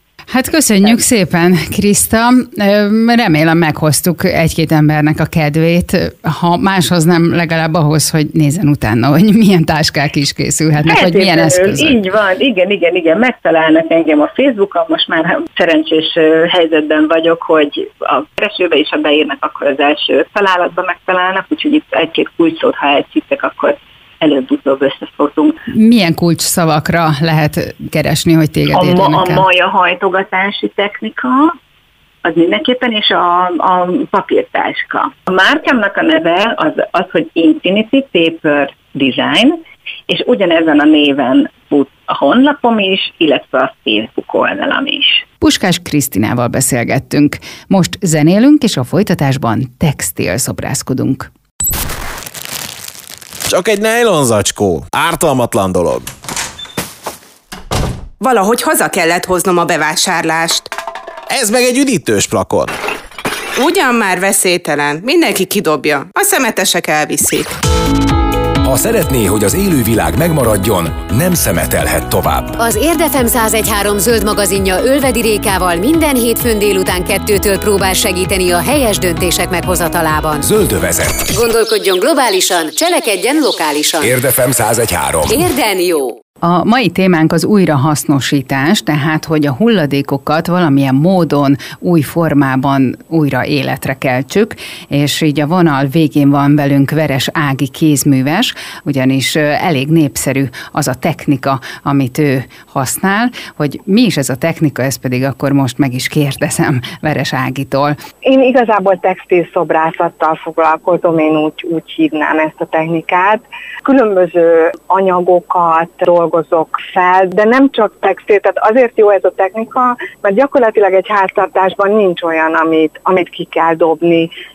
Hát köszönjük szépen, Kriszta. Remélem meghoztuk egy-két embernek a kedvét, ha máshoz nem, legalább ahhoz, hogy nézzen utána, hogy milyen táskák is készülhetnek, vagy milyen eszközök. Így van, igen, igen, igen, megtalálnak engem a Facebookon, most már szerencsés helyzetben vagyok, hogy a keresőbe is, ha beírnak, akkor az első találatban megtalálnak, úgyhogy itt egy-két kulcsot, ha elcsíptek, akkor előbb-utóbb összefogunk. Milyen kulcs szavakra lehet keresni, hogy téged a, ma, a maja hajtogatási technika, az mindenképpen, és a, a papírtáska. A márkámnak a neve az, az, hogy Infinity Paper Design, és ugyanezen a néven fut a honlapom is, illetve a Facebook oldalam is. Puskás Krisztinával beszélgettünk. Most zenélünk, és a folytatásban textil szobrászkodunk. Csak egy nejlonzacskó. Ártalmatlan dolog. Valahogy haza kellett hoznom a bevásárlást. Ez meg egy üdítős plakon. Ugyan már veszélytelen. Mindenki kidobja. A szemetesek elviszik. Ha szeretné, hogy az élővilág megmaradjon, nem szemetelhet tovább. Az Érdefem 1013 zöld magazinja Ölvedi Rékával minden hétfőn délután kettőtől próbál segíteni a helyes döntések meghozatalában. Zöldövezet. Gondolkodjon globálisan, cselekedjen lokálisan. Érdefem 1013. Érden jó. A mai témánk az újrahasznosítás, tehát hogy a hulladékokat valamilyen módon, új formában újra életre keltsük, és így a vonal végén van velünk Veres Ági kézműves, ugyanis elég népszerű az a technika, amit ő használ, hogy mi is ez a technika, ezt pedig akkor most meg is kérdezem Veres Ágitól. Én igazából textil szobrászattal foglalkozom, én úgy, úgy hívnám ezt a technikát. Különböző anyagokat, dolgokat, dolgozok fel, de nem csak textil, tehát azért jó ez a technika, mert gyakorlatilag egy háztartásban nincs olyan, amit, amit ki kell dobni,